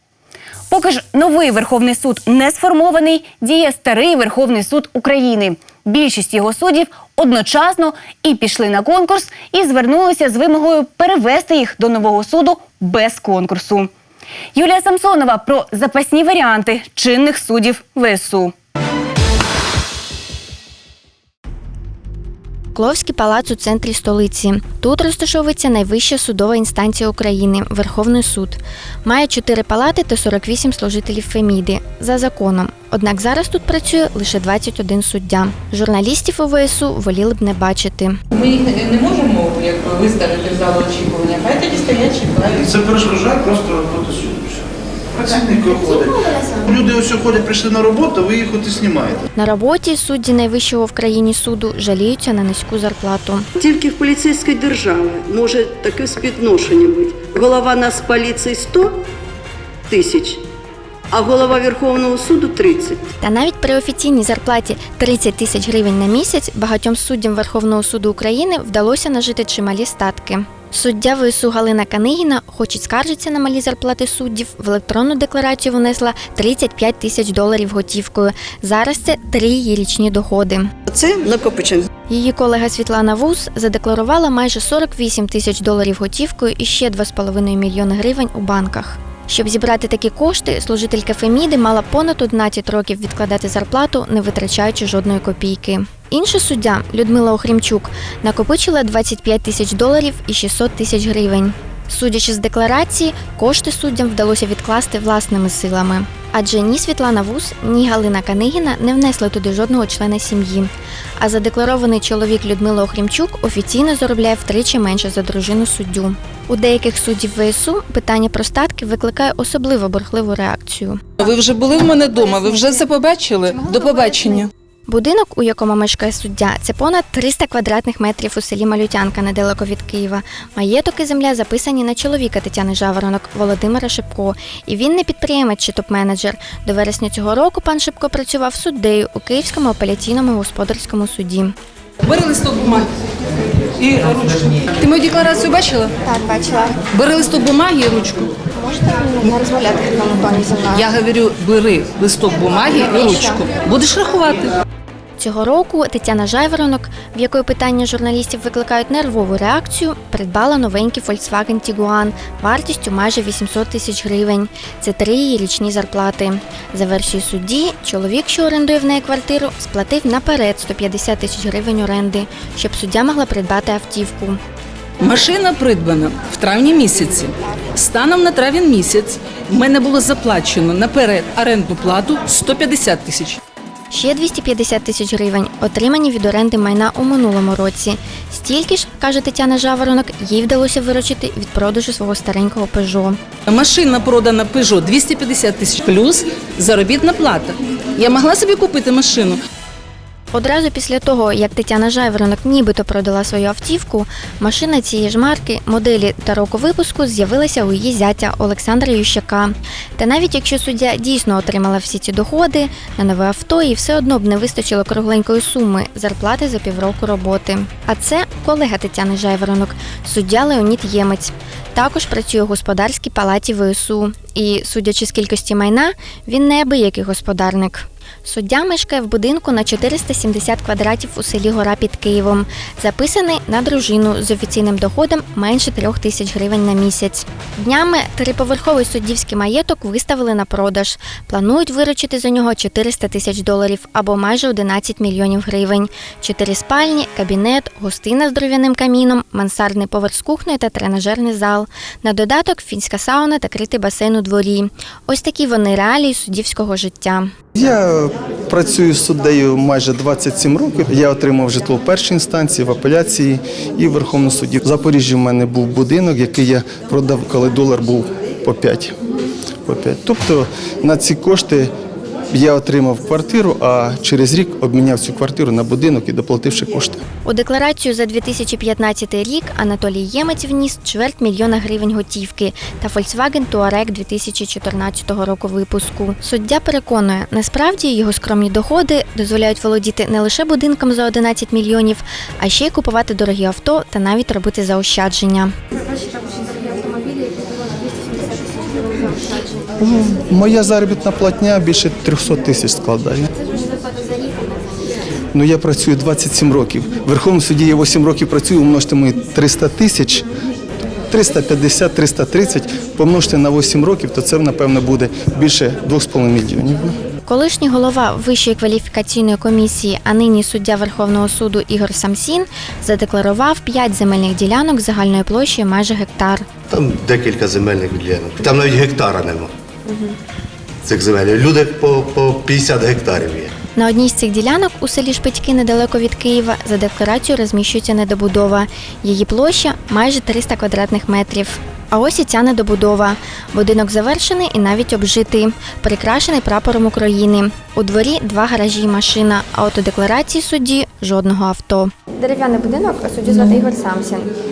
Поки ж новий Верховний суд не сформований, діє старий Верховний суд України. Більшість його суддів одночасно і пішли на конкурс, і звернулися з вимогою перевести їх до нового суду без конкурсу. Юлія Самсонова про запасні варіанти чинних суддів ВСУ. Кловський палац у центрі столиці. Тут розташовується найвища судова інстанція України Верховний суд. Має 4 палати та 48 служителів Феміди за законом. Однак зараз тут працює лише 21 суддя. Журналістів у ВСУ воліли б не бачити. Ми їх не- можемо якби, виставити в залу очікування, хай тоді стоять чекають. Це перешкоджає просто роботи суду. Все. Працівники ходять. Люди ось ходять, прийшли на роботу, ви їх от і знімаєте. На роботі судді найвищого в країні суду жаліються на низьку зарплату. Тільки в поліцейській державі може таке співвідношення бути. Голова Нацполіції 100 тисяч, а голова Верховного суду 30. Та навіть при офіційній зарплаті 30 тисяч гривень на місяць багатьом суддям Верховного суду України вдалося нажити чималі статки. Суддя ВСУ Галина Канигіна, хоч і скаржиться на малі зарплати суддів, в електронну декларацію внесла 35 тисяч доларів готівкою. Зараз це три її річні доходи. Це накопичення. Її колега Світлана Вус задекларувала майже 48 тисяч доларів готівкою і ще 2,5 мільйони гривень у банках. Щоб зібрати такі кошти, служителька Феміди мала понад 11 років відкладати зарплату, не витрачаючи жодної копійки. Інша суддя Людмила Охрімчук накопичила 25 тисяч доларів і 600 тисяч гривень. Судячи з декларації, кошти суддям вдалося відкласти власними силами. Адже ні Світлана Вус, ні Галина Канигіна не внесли туди жодного члена сім'ї. А задекларований чоловік Людмила Охрімчук офіційно заробляє втричі менше за дружину суддю. У деяких суддів ВСУ питання про статки викликає особливо бурхливу реакцію. Ви вже були в мене вдома, ви вже це побачили? До побачення. Будинок, у якому мешкає суддя, це понад 300 квадратних метрів у селі Малютянка недалеко від Києва. Маєток і земля записані на чоловіка Тетяни Жаворонок Володимира Шипко. І він не підприємець чи топ-менеджер. До вересня цього року пан Шипко працював суддею у Київському апеляційному господарському суді. Бери листок бумаги і ручку. Ти мою декларацію бачила? Так, бачила. Бери листок бумаги і ручку. Можете не розмовляти в такому тоні зі мною? Я говорю, бери листок бумаги і ручку. Будеш рахувати. Цього року Тетяна Жайворонок, в якої питання журналістів викликають нервову реакцію, придбала новенький Volkswagen Tiguan вартістю майже 800 тисяч гривень. Це три її річні зарплати. За версією судді, чоловік, що орендує в неї квартиру, сплатив наперед 150 тисяч гривень оренди, щоб суддя могла придбати автівку. Машина придбана в травні місяці. Станом на травень місяць в мене було заплачено наперед орендну плату 150 тисяч. Ще 250 тисяч гривень отримані від оренди майна у минулому році. Стільки ж, каже Тетяна Жаворонок, їй вдалося виручити від продажу свого старенького Пежо. Машина продана Peugeot 250 тисяч плюс заробітна плата. Я могла собі купити машину. Одразу після того, як Тетяна Жайворонок нібито продала свою автівку, машина цієї ж марки, моделі та року випуску з'явилася у її зятя Олександра Ющака. Та навіть якщо суддя дійсно отримала всі ці доходи на нове авто, і все одно б не вистачило кругленької суми зарплати за півроку роботи. А це колега Тетяни Жайворонок, суддя Леонід Ємець. Також працює у господарській палаті ВСУ. І, судячи з кількості майна, він неабиякий господарник. Суддя мешкає в будинку на 470 квадратів у селі Гора під Києвом. Записаний на дружину з офіційним доходом менше трьох тисяч гривень на місяць. Днями триповерховий суддівський маєток виставили на продаж. Планують виручити за нього 400 тисяч доларів або майже 11 мільйонів гривень. Чотири спальні, кабінет, гостина з дров'яним каміном, мансардний поверх з кухнею та тренажерний зал. На додаток фінська сауна та критий басейн у дворі. Ось такі вони реалії суддівського життя. Я працюю суддею майже 27 років. Я отримав житло в першій інстанції, в апеляції і в Верховному суді. В Запоріжжі в мене був будинок, який я продав, коли долар був по 5. По 5. Тобто на ці кошти я отримав квартиру, а через рік обміняв цю квартиру на будинок і доплативши кошти. У декларацію за 2015 рік Анатолій Ємець вніс чверть мільйона гривень готівки та Volkswagen Touareg 2014 року випуску. Суддя переконує, насправді його скромні доходи дозволяють володіти не лише будинком за 11 мільйонів, а ще й купувати дорогі авто та навіть робити заощадження. Моя заробітна платня більше 300 тисяч складає. Ну, я працюю 27 років. В Верховному суді я 8 років працюю, умножте мої 300 тисяч, 350, 330, помножте на 8 років, то це, напевно, буде більше 2,5 мільйонів. Колишній голова Вищої кваліфікаційної комісії, а нині суддя Верховного суду Ігор Самсін задекларував 5 земельних ділянок загальною площею майже гектар. Там декілька земельних ділянок. Там навіть гектара нема. Цих земель. Люди по, по 50 гектарів є. На одній з цих ділянок у селі Шпитьки недалеко від Києва за декларацією розміщується недобудова. Її площа майже 300 квадратних метрів. А ось і ця недобудова. Будинок завершений і навіть обжитий, прикрашений прапором України. У дворі два гаражі і машина, а от у декларації судді жодного авто. Дерев'яний будинок судді звати Ігор Самсін.